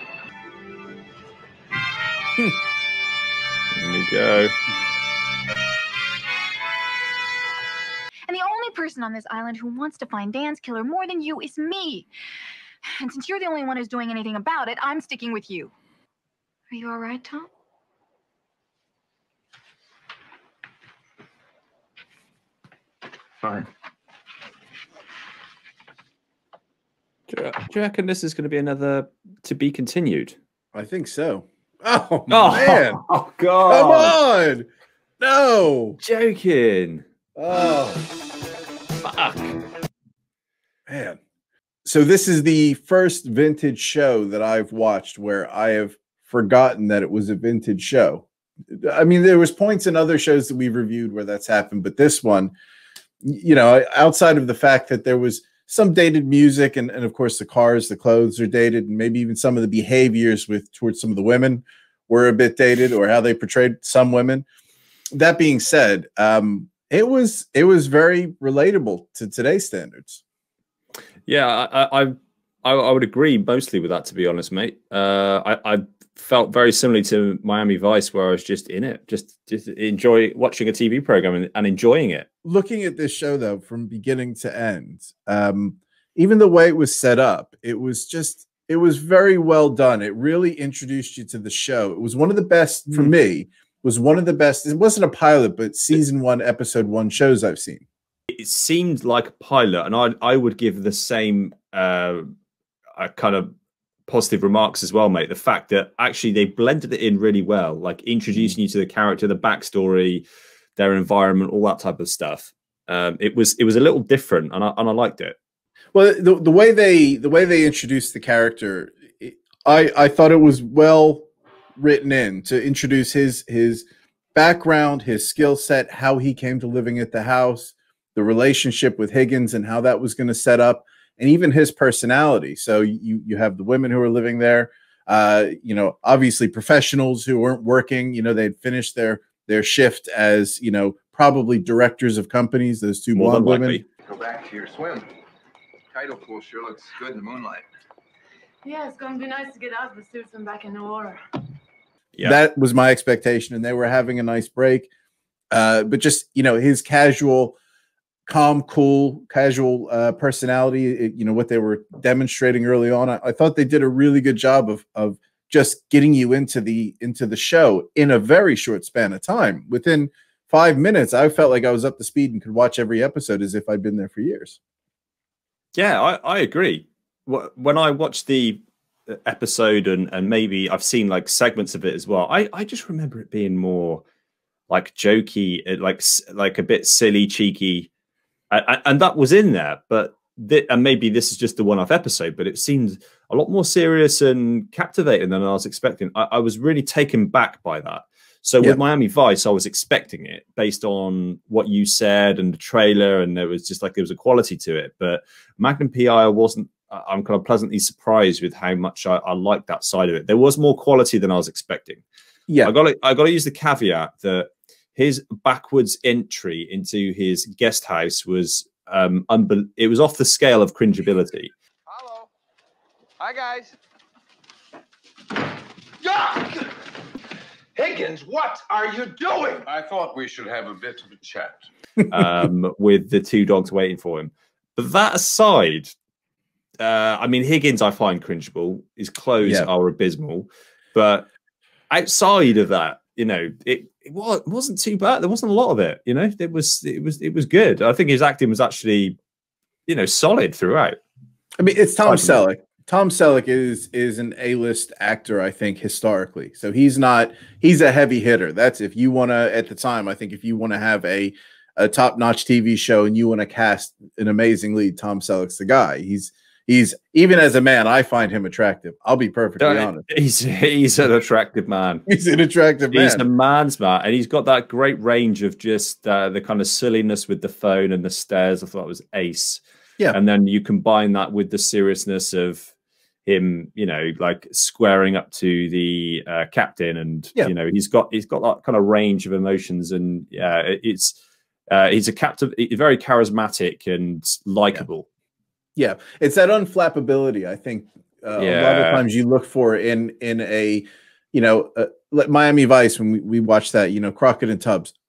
There we go. And the only person on this island who wants to find Dan's killer more than you is me. And since you're the only one who's doing anything about it, I'm sticking with you. Are you all right, Tom? Fine. Do you, do you reckon this is going to be another to be continued? I think so. Oh, Oh, man. oh god! Come on. No. Joking. Oh Fuck. man. So this is the first vintage show that I've watched where I have forgotten that it was a vintage show. I mean, there was points in other shows that we've reviewed where that's happened, but this one, you know, outside of the fact that there was some dated music and, and of course the cars, the clothes are dated, and maybe even some of the behaviors with towards some of the women were a bit dated or how they portrayed some women. That being said, um, it was it was very relatable to today's standards. Yeah, I, I, I, I would agree mostly with that. To be honest, mate, uh, I, I felt very similarly to Miami Vice, where I was just in it, just just enjoy watching a TV program and, and enjoying it. looking at this show though from beginning to end um even the way it was set up it was just it was very well done it really introduced you to the show it was one of the best for Mm. me was one of the best it wasn't a pilot but season one episode one shows i've seen It seemed like a pilot, and I I would give the same uh, uh, kind of positive remarks as well, mate. The fact that actually they blended it in really well, like introducing you to the character, the backstory, their environment, all that type of stuff. Um, it was it was a little different, and I and I liked it. well the, the way they the way they introduced the character it- i i thought it was well written in to introduce his his background his skill set how he came to living at the house the relationship with higgins and how that was going to set up and even his personality so you you have the women who are living there uh you know obviously professionals who weren't working you know they'd finished their their shift as you know probably directors of companies those two More blonde women. Go back to your swim. Tidal pool sure looks good in the moonlight. Yeah, it's going to be nice to get out of the suits and back in the water. Yeah. that was my expectation and they were having a nice break uh but just you know his casual calm cool casual uh personality it- you know what they were demonstrating early on. I, I thought they did a really good job of of just getting you into the into the show in a very short span of time. Within five minutes i felt like i was up to speed and could watch every episode as if i'd been there for years. Yeah, I, I agree. When I watched the uh, episode and and maybe I've seen like segments of it as well, I I just remember it being more like jokey, like like a bit silly, cheeky, and, and that was in there. But thi- and maybe this is just the one-off episode, but it seemed a lot more serious and captivating than I was expecting. I, I was really taken back by that. So Yeah. with Miami Vice, I was expecting it based on what you said and the trailer, and there was just like there was a quality to it. But Magnum PI, I wasn't. I- I'm kind of pleasantly surprised with how much I, I liked that side of it. There was more quality than I was expecting. Yeah, I got to I got to use the caveat that his backwards entry into his guest house was um unbel- it was off the scale of cringeability. Hello. Hi, guys. Yeah! Higgins, what are you doing? I thought we should have a bit of a chat. um, with the two dogs waiting for him. But that aside, uh, I mean, Higgins I find cringeable. His clothes Yeah. are abysmal. But outside of that, you know, it, it, wa- it wasn't too bad. There wasn't a lot of it. You know, it was it was it was good. I think his acting was actually, you know, solid throughout. I mean, it's Tom Selleck. Tom Selleck is is an A-list actor, I think, historically. So he's not he's a heavy hitter. That's if you want to at the time, I think if you want to have a a top-notch TV show and you want to cast an amazing lead, Tom Selleck's the guy. He's he's even as a man, I find him attractive. I'll be perfectly honest. He's he's an attractive man. He's an attractive man. He's a man's man, and he's got that great range of just uh, the kind of silliness with the phone and the stairs. I thought it was ace. Yeah. and then you combine that with the seriousness of him, you know, like squaring up to the uh, captain, and Yeah. you know, he's got he's got that kind of range of emotions, and yeah, it- it's uh, he's a captive, very charismatic and likable. Yeah, it's that unflappability. I think uh, a lot of times you look for in in a you know uh, like Miami Vice when we, we watch that you know Crockett and Tubbs